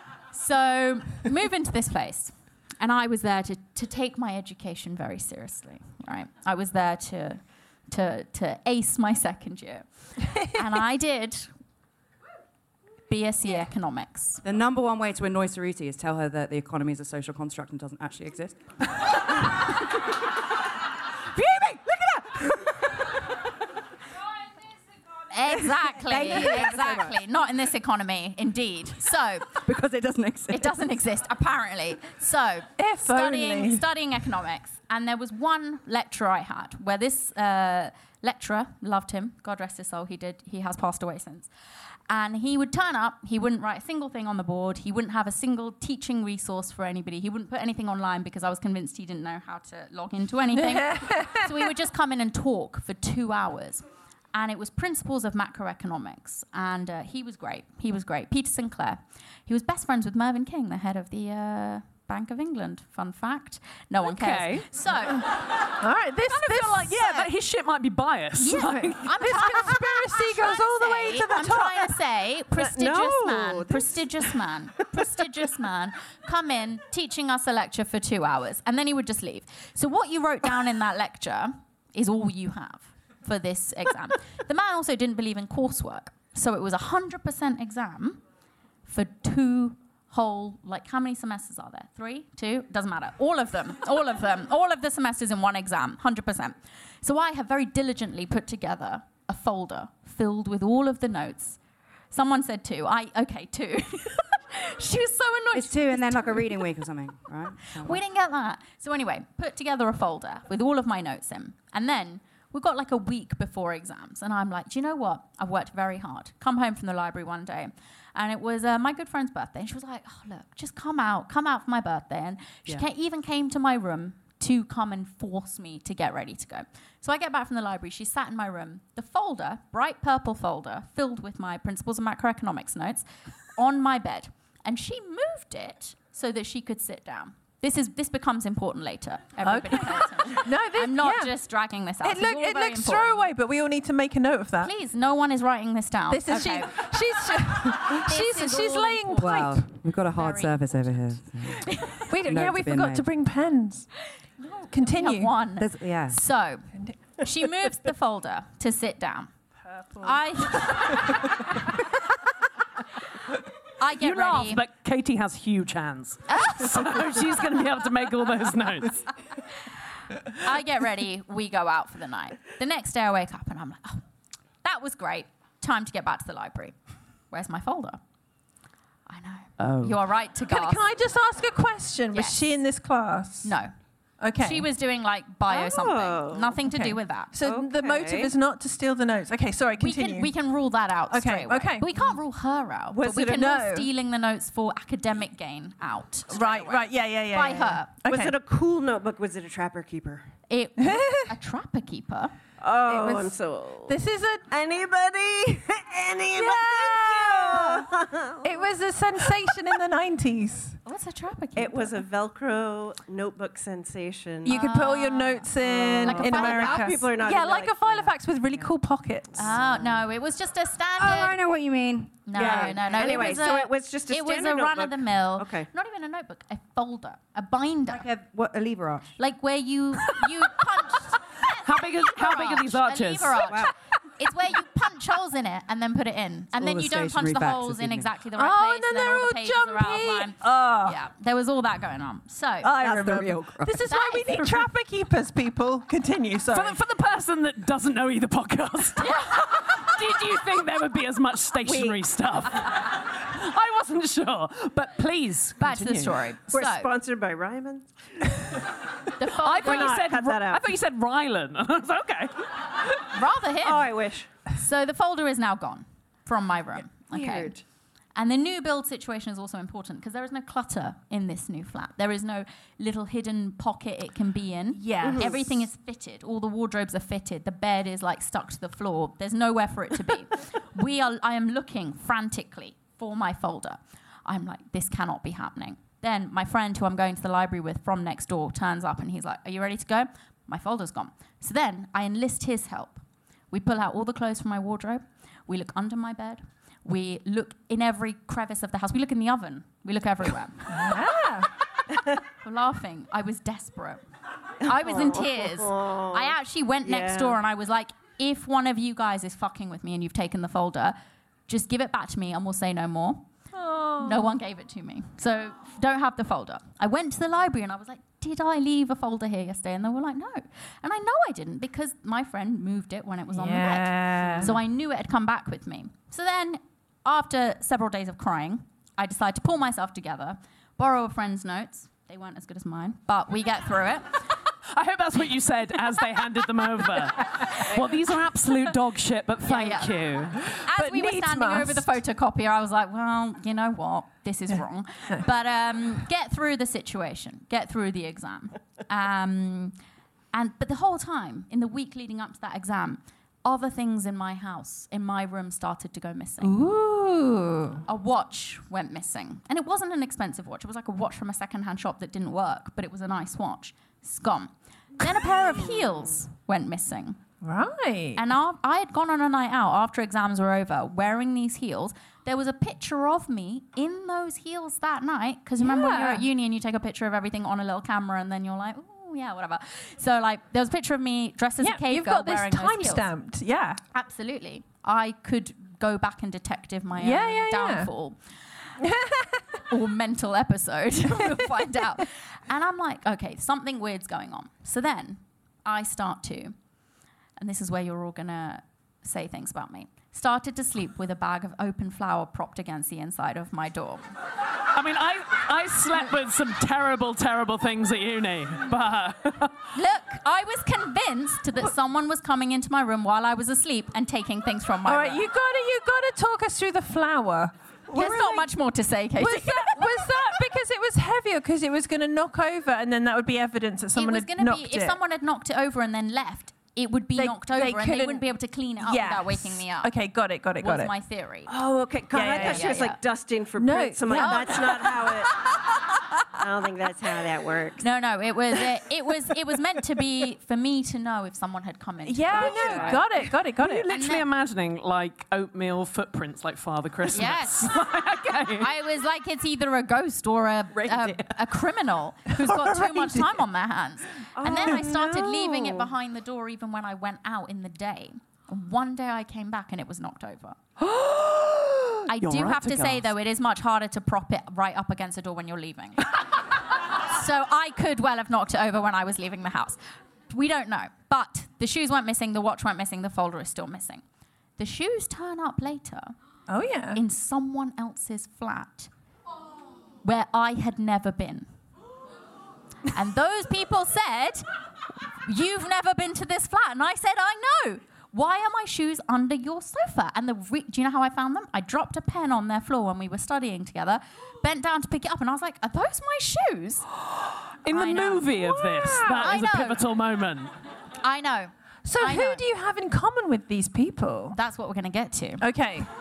So move into this place. And I was there to, to take my education very seriously, right? I was there to, to, to ace my second year. and I did BSc economics. The number one way to annoy Saruti is tell her that the economy is a social construct and doesn't actually exist. Fuming! Look at that! Exactly, Thank you ever so much. exactly. Not in this economy, indeed. So Because it doesn't exist. It doesn't exist, apparently. So, If studying, only. studying economics. And there was one lecturer I had where this uh, lecturer loved him. God rest his soul, he did. He has passed away since. And he would turn up, he wouldn't write a single thing on the board, he wouldn't have a single teaching resource for anybody, he wouldn't put anything online because I was convinced he didn't know how to log into anything. so, he would just come in and talk for two hours. and it was Principles of Macroeconomics. And uh, he was great. He was great. Peter Sinclair. He was best friends with Mervyn King, the head of the uh, Bank of England. Fun fact. No one Okay. cares. So, all right, this, Kind of this feel like, yeah, but his shit might be biased. Yeah. Like, I'm this trying- conspiracy I'm goes trying all the way say- to the I'm top. trying to say, prestigious no, man, prestigious man, prestigious man, come in teaching us a lecture for two hours, and then he would just leave. So what you wrote down in that lecture is all you have for this exam. the man also didn't believe in coursework, so it was a hundred percent exam for two whole like how many semesters are there three two doesn't matter all of them all of them all of the semesters in one exam 100% so i have very diligently put together a folder filled with all of the notes someone said two i okay two she was so annoyed It's two, and then like a reading week or something, right? we didn't get that. So anyway, put together a folder with all of my notes in. And then we got like a week before exams. And I'm like, do you know what? I've worked very hard. Come home from the library one day. And it was uh, my good friend's birthday. And she was like, oh, look, just come out. Come out for my birthday. And she Yeah. ca- even came to my room to come and force me to get ready to go. So I get back from the library. She sat in my room. The folder, bright purple folder, filled with my principles of macroeconomics notes, on my bed. And she moved it so that she could sit down. This is this becomes important later. Everybody no, this, I'm not just dragging this out. It, It's look, all it very looks important. throwaway, but we all need to make a note of that. Please, no one is writing this down. This is Okay. she, she's she's is she's all laying important. pipe. Wow, we've got a hard surface over here. We don't, yeah, Notes we have been forgot made. to bring pens. Continue. One. There's- yeah. So she moves the folder to sit down. Purple. I I get you laugh, ready. but Katie has huge hands, so she's going to be able to make all those notes. I get ready. We go out for the night. The next day I wake up and I'm like, oh, that was great. Time to get back to the library. Where's my folder? Oh. You are right to go. Can, can I just ask a question? Was she in this class? No. Okay. She was doing like bio Oh, something. Nothing to okay. do with that. So the motive Okay. is not to steal the notes. Okay, sorry, we can continue. we can rule that out Okay, straight away. okay. But we can't rule her out. Was but we it a can no? rule stealing the notes for academic gain out. Right, right, yeah, yeah, yeah. By yeah, yeah. her. Okay. Was it a cool notebook? Was it a trapper keeper? It was a trapper keeper. Oh, It was- I'm so old. This is a anybody, anybody. it was a sensation in the nineties. What's a trapper keeper? It was a Velcro notebook sensation. You could put all your notes Ah. in Like a in file of America. facts. People are not yeah, gonna like, a file of facts with really cool pockets. Oh no, it was just a standard. Oh, I know what you mean. No, Yeah. no, no. Anyway, was so a- it was just a It was a standard run of the mill. Okay. Not even a notebook, a folder, a binder, like, What a lever arch. where you you punch. How big is how big are these arches? lever arch. It's where you punch holes in it and then put it in, and all then the you don't punch stationary the facts, holes in isn't it? exactly the Oh, right place. and then then they're all, all the pages are jumpy. outlined. Oh. Yeah, there was all that going on. So I remember. This is why we need trapper keepers, people. Continue. Sorry. For the, for the person that doesn't know either podcast, did you think there would be as much stationary stuff? I wasn't sure, but please Back to the continue. story. We're sponsored by Ryman. The folder. I thought you said cut Ry- that out. I thought you said Rylan. I was like, okay. Rather him. Oh, I wish. So the folder is now gone from my room. Weird. Okay. And the new build situation is also important because there is no clutter in this new flat. There is no little hidden pocket it can be in. Yes. Mhm. Everything is fitted. All the wardrobes are fitted. The bed is like stuck to the floor. There's nowhere for it to be. we are I am looking frantically for my folder. I'm like this cannot be happening. Then my friend who I'm going to the library with from next door turns up and he's like, "Are you ready to go?" My folder's gone. So then I enlist his help. We pull out all the clothes from my wardrobe. We look under my bed. We look in every crevice of the house. We look in the oven. We look everywhere. We're laughing. I was desperate. I was in tears. I actually went next Yeah. door and I was like, if one of you guys is fucking with me and you've taken the folder, just give it back to me and we'll say no more. No one gave it to me. So don't have the folder. I went to the library and I was like, did I leave a folder here yesterday? And they were like, no. And I know I didn't because my friend moved it when it was on the Yeah. bed. So I knew it had come back with me. So then, after several days of crying, I decide to pull myself together, borrow a friend's notes. They weren't as good as mine, but we get through it. I hope that's what you said as they handed them over. well, these are absolute dog shit, but thank you. As But we were needs standing over the photocopier, I was like, well, you know what? This is wrong. but um, get through the situation, get through the exam. Um, and But the whole time, in the week leading up to that exam, other things in my house, in my room, started to go missing. Ooh. A watch went missing. And it wasn't an expensive watch. It was like a watch from a secondhand shop that didn't work, but it was a nice watch. It's gone. Then a pair of heels went missing. Right. And I, I had gone on a night out after exams were over wearing these heels. There was a picture of me in those heels that night. Because remember when you're Yeah. at uni and you take a picture of everything on a little camera and then you're like, oh, yeah, whatever. So, like, there was a picture of me dressed as Yeah, a cave you've girl got this wearing those heels. timestamped, yeah. Absolutely. I could go back and detective my Yeah, own yeah, yeah. downfall. or mental episode. we'll find out. And I'm like, okay, something weird's going on. So then I start to, and this is where you're all gonna say things about me. Started to sleep with a bag of open flour propped against the inside of my door. I mean, I, I slept with some terrible, terrible things at uni, but Look, I was convinced that someone was coming into my room while I was asleep and taking things from my All right, room. you gotta you gotta talk us through the flower. There's not much more to say, Katie. Was that, was that because it was heavier? Because it was going to knock over, and then that would be evidence that someone it was had gonna knocked be if it. someone had knocked it over and then left, it would be They- knocked they over and they couldn't- wouldn't be able to clean it up without waking me up. Okay, got it, got it, got was it. my theory. Oh, okay. God, Yeah, I yeah, thought she yeah, was yeah. like dusting for No, prints. I'm like, no. that's not how it. I don't think that's how that works. No, no, it was it, it was it was meant to be for me to know if someone had come in. Yeah, no, got it, got it, got Were it. you literally imagining like oatmeal footprints like Father Christmas? Yes. I was like, it's either a ghost or a, a, a criminal who's got too much time on their hands. and then I started leaving it Oh, no. behind the door even when I went out in the day. And One day I came back and it was knocked over. I You're do right have to to say, gasp. though, it is much harder to prop it right up against the door when you're leaving. so I could well have knocked it over when I was leaving the house. We don't know. But the shoes weren't missing, the watch weren't missing, the folder is still missing. The shoes turn up later. Oh, yeah. In someone else's flat where I had never been. And those people said, You've never been to this flat. And I said, I know. Why are my shoes under your sofa? And the re- do you know how I found them? I dropped a pen on their floor when we were studying together, bent down to pick it up, and I was like, Are those my shoes? In the I know. movie of this, that I is know. a pivotal moment. I know. So I who know. do you have in common with these people? That's what we're going to get to. Okay.